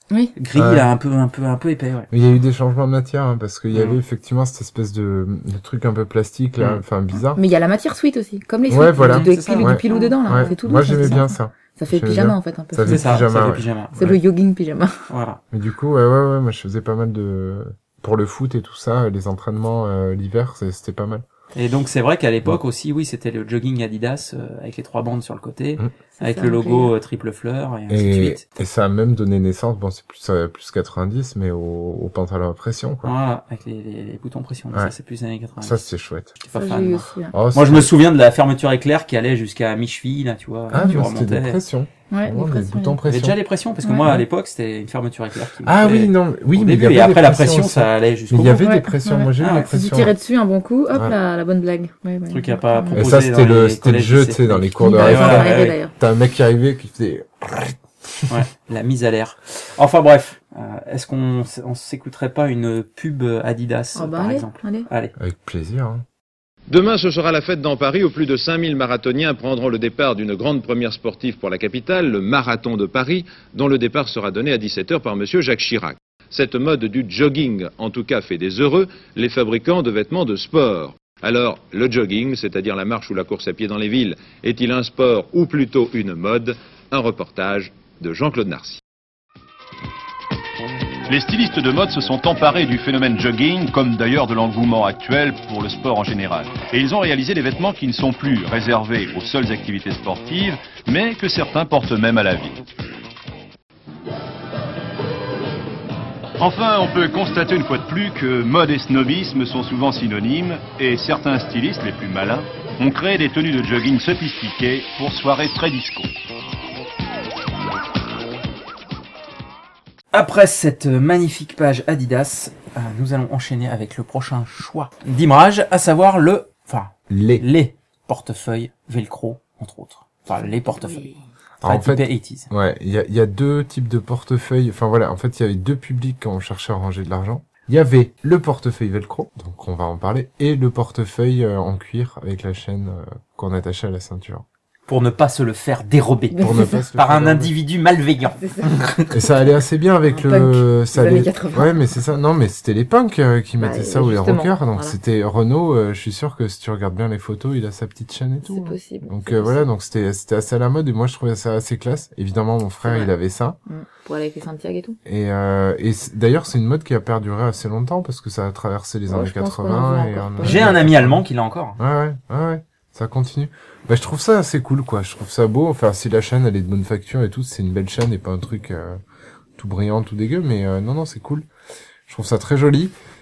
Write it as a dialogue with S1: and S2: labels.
S1: Oui.
S2: Gris
S3: Ouais.
S2: là, un peu, un peu, un peu épais, ouais.
S3: Il y a eu des changements de matière hein, parce qu'il y
S2: Mm.
S3: avait effectivement cette espèce de, de truc un peu plastique là,
S2: Mm.
S3: enfin bizarre.
S1: Mais il y a la matière sweat aussi, comme les
S3: Ouais,
S1: sweats.
S3: voilà.
S1: Du,
S2: C'est ça,
S1: pilou,
S3: ouais.
S1: du pilou dedans, là.
S3: Ouais.
S1: Mm. C'est tout
S3: Moi
S1: doux, ça,
S3: j'aimais
S1: c'est
S3: bien
S1: ça.
S3: ça.
S1: Ça fait
S3: J'aimais
S1: pyjama,
S3: bien.
S1: en fait, un peu.
S3: Ça
S2: C'est
S3: faisait
S1: C'est
S2: ça,
S3: pyjama,
S2: ça fait
S3: ouais.
S2: pyjama.
S1: le jogging pyjama.
S2: Voilà.
S3: Mais du coup, ouais, ouais, ouais, moi je faisais pas mal de pour le foot et tout ça, les entraînements euh, l'hiver, c'est- c'était pas mal.
S2: Et donc c'est vrai qu'à l'époque aussi, oui, c'était le jogging Adidas euh, avec les trois bandes sur le côté,
S3: Mm.
S1: C'est
S2: avec
S1: ça,
S2: le
S1: j'ai-
S2: logo euh, triple fleur et ainsi de
S3: Et,
S2: suite.
S3: et ça a même donné naissance, bon c'est plus euh, plus 90, mais au, au pantalon à pression quoi.
S2: Voilà, avec les, les- les boutons pression.
S3: Ouais.
S2: Ça c'est plus années 80.
S3: Ça c'était chouette.
S2: J'étais pas
S1: Ça,
S2: fan,
S1: j'ai eu
S2: moi.
S1: aussi, hein.
S3: Oh,
S2: Moi, je
S3: c'est-
S2: me souviens de la fermeture éclair qui allait jusqu'à mi-cheville, là, tu vois.
S3: ah
S2: tu
S3: mais c'était des
S2: remontais.
S3: pressions.
S1: Ouais, euh,
S3: Vraiment,
S1: les
S3: le
S1: pressions,
S3: bouton
S1: il-
S2: J'avais
S3: pression.
S2: déjà les pressions parce que
S1: Ouais.
S2: moi à l'époque c'était une fermeture éclair qui me
S3: Ah
S2: faisait
S3: oui, non, mais- oui,
S2: au
S3: mais il y
S2: début et
S3: avait
S2: après
S3: des
S2: la
S3: pressions
S2: pression
S3: aussi.
S2: ça allait jusqu'au
S3: Mais il y
S2: bout.
S3: avait
S1: Ouais,
S3: des pressions.
S1: ouais.
S3: Moi, j'ai eu
S2: Ah,
S3: des
S2: ouais.
S1: Si tu
S3: pressions.
S1: tirais dessus un bon coup, hop,
S3: Ouais.
S1: la, la bonne blague. Ouais, ouais.
S2: Truc à pas
S1: Ouais.
S3: Et
S2: proposer.
S3: ça,
S2: dans
S3: c'était le,
S2: les
S3: c'était le
S2: collèges,
S3: jeu,
S2: lycées.
S3: tu sais, dans les cours
S1: Qui
S3: de
S1: va
S2: Ouais,
S1: faire
S3: récré.
S2: ouais,
S1: arriver,
S2: ouais.
S1: d'ailleurs.
S3: T'as un mec qui arrivait qui faisait, euh,
S2: Ouais, la mise à l'air. Enfin bref, euh, est-ce qu'on s- on s'écouterait pas une pub Adidas
S1: Oh, bah,
S2: par
S1: allez,
S2: exemple
S1: allez.
S2: Allez,
S3: avec plaisir, hein.
S4: Demain, ce sera la fête dans Paris où plus de 5000 marathoniens prendront le départ d'une grande première sportive pour la capitale, le Marathon de Paris, dont le départ sera donné à 17h par M. Jacques Chirac. Cette mode du jogging, en tout cas, fait des heureux les fabricants de vêtements de sport. Alors, le jogging, c'est-à-dire la marche ou la course à pied dans les villes, est-il un sport ou plutôt une mode Un reportage de Jean-Claude Narcy.
S5: Les stylistes de mode se sont emparés du phénomène jogging, comme d'ailleurs de l'engouement actuel pour le sport en général. Et ils ont réalisé des vêtements qui ne sont plus réservés aux seules activités sportives, mais que certains portent même à la vie. Enfin, on peut constater une fois de plus que mode et snobisme sont souvent synonymes, et certains stylistes, les plus malins, ont créé des tenues de jogging sophistiquées pour soirées très disco.
S2: après cette magnifique page Adidas, euh, nous allons enchaîner avec le prochain choix d'Imrage, à savoir le, enfin
S3: les.
S2: les portefeuilles Velcro entre autres. Enfin les portefeuilles.
S3: Ah, en
S2: Enfin,
S3: fait,
S2: typé 80s.
S3: ouais, il y a, il y a deux types de portefeuilles. Enfin voilà, en fait, il y avait deux publics quand on cherchait à ranger de l'argent. Il y avait le portefeuille velcro, donc on va en parler, et le portefeuille euh, en cuir avec la chaîne euh, qu'on attachait à la ceinture.
S2: pour ne pas se le faire dérober
S1: Pour
S3: ne pas se le
S2: par
S3: faire
S2: un
S3: dérober.
S2: individu malveillant.
S1: C'est ça.
S3: Et ça allait assez bien avec
S1: Un
S3: le. ça
S1: des
S3: allait-
S1: années 80.
S3: Ouais, mais c'est ça. Non, mais c'était les punks euh, qui
S1: Bah,
S3: mettaient ça ou les
S1: justement,
S3: rockers. Donc
S1: voilà.
S3: c'était Renault. euh, je suis sûr que si tu regardes bien les photos, il a sa petite chaîne et
S1: C'est
S3: tout. hein.
S1: possible.
S3: Donc
S1: c'est
S3: euh, voilà,
S1: possible.
S3: donc c'était c'était assez à la mode et moi je trouvais ça assez classe. Évidemment, mon frère
S1: Ouais.
S3: il avait ça.
S1: Mm. Pour aller avec les Santiago et tout.
S3: Et, euh, et c- d'ailleurs, c'est une mode qui a perduré assez longtemps parce que ça a traversé les
S1: Ouais,
S3: années
S1: je pense qu'on en
S3: 80
S1: voit encore
S3: et on
S1: pas
S3: a-
S1: mal.
S2: J'ai un ami allemand qui l'a encore.
S3: Ouais, ouais, ouais, ouais. Ça continue. Bah, je trouve ça assez cool, quoi. Je trouve ça beau. Enfin, si la chaîne, elle est de bonne facture et tout, c'est une belle chaîne et pas un truc euh, tout brillant, tout dégueu. Mais euh, non, non, c'est cool. Je trouve ça très joli.